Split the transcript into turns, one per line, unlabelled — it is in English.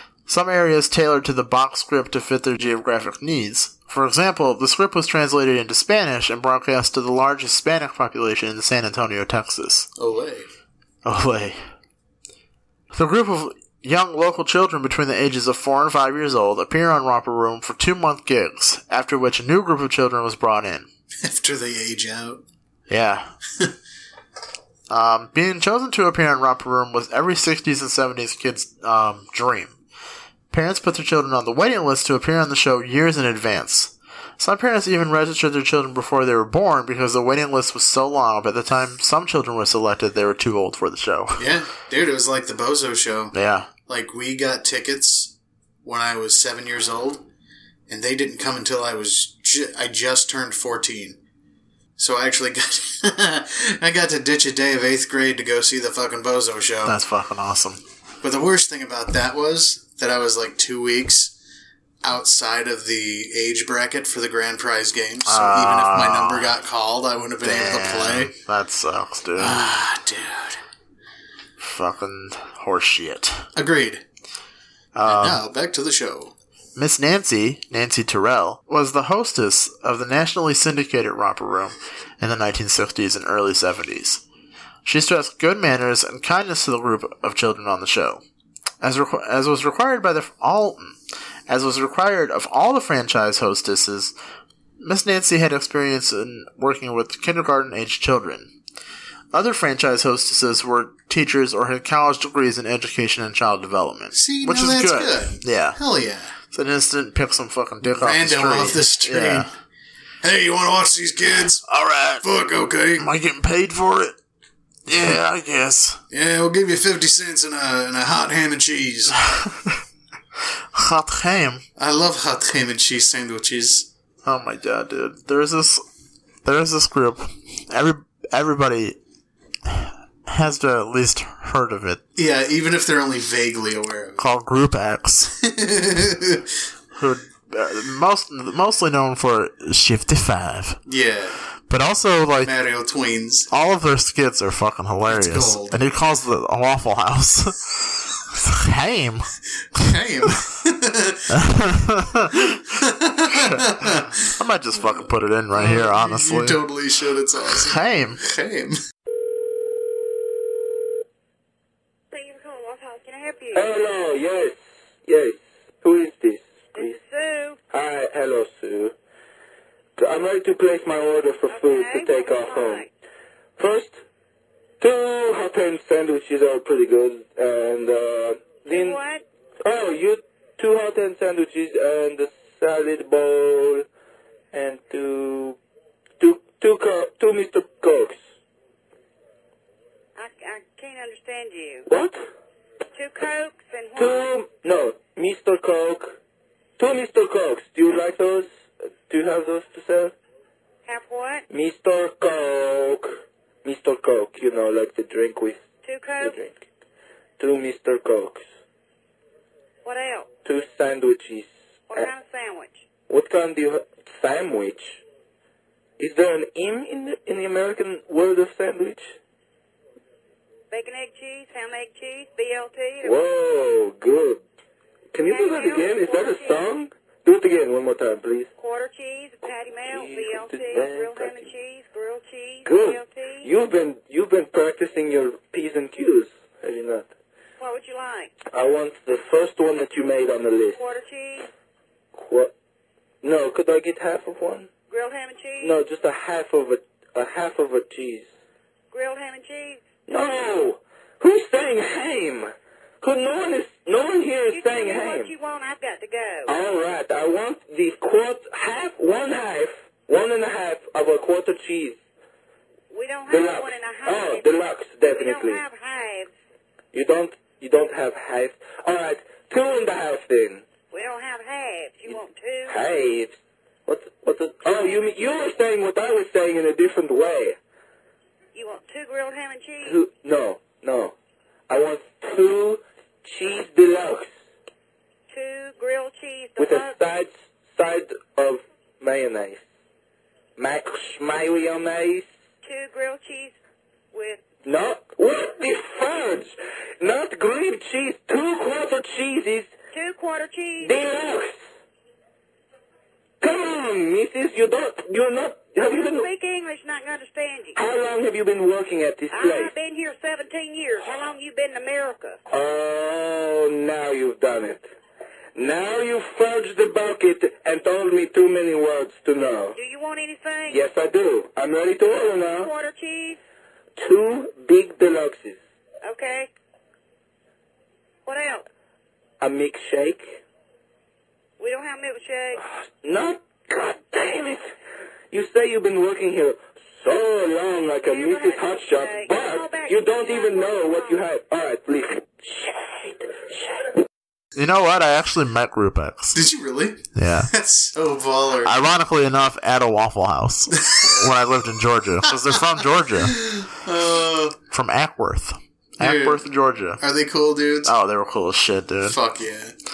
Some areas tailored to the box script to fit their geographic needs. For example, the script was translated into Spanish and broadcast to the large Hispanic population in San Antonio, Texas.
Oh wait.
Olay. The group of Young local children between the ages of 4 and 5 years old appear on Romper Room for two month gigs, after which a new group of children was brought in.
after they age out.
Yeah. um, being chosen to appear in Romper Room was every 60s and 70s kid's um, dream. Parents put their children on the waiting list to appear on the show years in advance. Some parents even registered their children before they were born because the waiting list was so long, by the time some children were selected, they were too old for the show.
Yeah, dude, it was like the Bozo show.
yeah.
Like we got tickets when I was seven years old, and they didn't come until I was ju- I just turned fourteen. So I actually got I got to ditch a day of eighth grade to go see the fucking Bozo show.
That's fucking awesome.
But the worst thing about that was that I was like two weeks outside of the age bracket for the grand prize game. So even if my
Ah.
number got called, I wouldn't have been able to
Damn,
play.
that sucks, dude.
Ah, dude.
Fucking horseshit.
Agreed.
Um,
and now back to the show.
Miss Nancy, Nancy Terrell, was the hostess of the nationally syndicated romper room in the 1960s and early 70s. She stressed good manners and kindness to the group of children on the show, as requ- as was required by the f- all as was required of all the franchise hostesses. Miss Nancy had experience in working with kindergarten aged children. Other franchise hostesses were teachers or had college degrees in education and child development,
See,
which
now
is
that's
good.
good.
Yeah,
Hell yeah.
it's an instant pick some fucking dick off the
Random
street.
off the street.
Yeah.
Hey, you want to watch these kids?
All right.
Fuck, okay.
Am I getting paid for it? Yeah, I guess.
Yeah, we'll give you 50 cents and a, and a hot ham and cheese.
Hot ham.
I love hot ham and cheese sandwiches.
Oh my god, dude. There's this. There's this group. Every everybody has to at least heard of it
Yeah, even if they're only vaguely aware of it.
called Group X, who uh, most mostly known for Shifty Five,
yeah,
but also like
Mario Twins.
all of their skits are fucking hilarious.
gold.
And he calls the Waffle House ham.
Damn.
I might just fucking put it in right here, honestly.
you totally should. It's
Same.
awesome. Damn.
Thank you for calling Waffle House. Can I help you?
Hello, Oh, yes, yes. Who is this?
This is Sue.
Hi, hello, Sue. I'm ready to place my order for food
Okay,
to take
what
off
would you
home.
like?
First, two hot ham sandwiches are pretty good, and uh, then
What?
oh, you two hot ham sandwiches and a salad bowl, and two two two co- two Mr. Cokes.
I, I can't understand you.
What?
Two Cokes and what?
Two no, Mr. Coke. Two Mr. Cokes. Do you like those? Do you have those to sell?
Have what?
Mr. Coke. Mr. Coke, you know, like the drink with
Two
the
Cokes?
drink. Two Mr. Cokes.
What else?
Two sandwiches.
What
Uh,
kind of sandwich?
what kind do you have? Sandwich? Is there an M in the, in the American word of sandwich?
Bacon, egg, cheese, ham, egg, cheese, BLT?
Whoa, good. Can you do that again? Is that a song? Do it again one more time, please.
Quarter cheese, patty melt,
Cheese,
BLT,
good
grilled ham and
bacon.
cheese, grilled cheese,
Good.
BLT?
You've been you've been practicing your P's and Q's, have you not?
What would you like?
I want the first one that you made on the list.
Quarter cheese,
What? No, could I get half of one?
grilled ham and cheese?
No, just a half of a, a half of a cheese.
Grilled ham and cheese?
No, who's saying ham? Who? No one is. No one here is
You tell
saying
me what
ham.
you want, I've got to go.
All right, I want the quarter half, one half, one and a half of a quarter cheese.
We don't have
Deluxe.
one and a half.
Oh, deluxe,
we don't
definitely.
have hives.
You don't. You don't have half. All right, two and a half then.
We don't have halves. You want two?
Half. What? What? The, oh, you mean- you were saying what I was saying in a different way.
You want two grilled ham and cheese?
Two, no, no. I want two cheese deluxe.
Two grilled cheese
with a
deluxe.
side side of mayonnaise. Mac mayonnaise.
Two grilled cheese with
Not what the fudge? Not grilled cheese. Two quarter cheeses
two quarter cheese.
deluxe. Come Damn, missus, you don't, you're not, have you been,
Speak English and I can understand you.
how long have you been working at this place?
I've been here 17 years. How long you been in America?
Ah. Oh, now you've done it. Now you forged the bucket and told me too many words to know.
Do you want anything?
Yes, I do. I'm ready to order now.
Quarter cheese?
Two big deluxes,
Okay. What else?
a milkshake.
We don't have milkshake.
No, god damn it! You say you've been working here so long like a
You
Mrs.
had-
Hotshot,
Go
but
back
you
to
don't
the
even know what you
house.
have. Alright, listen. Shit, shit.
You know what? I actually met Group X.
Did you really?
Yeah.
That's so baller.
Ironically enough, at a Waffle House when I lived in Georgia. Because they're from Georgia.
Uh,
From Ackworth.
Dude.
Ackworth, Georgia.
are they cool dudes?
Oh, they were cool as shit, dude.
Fuck yeah.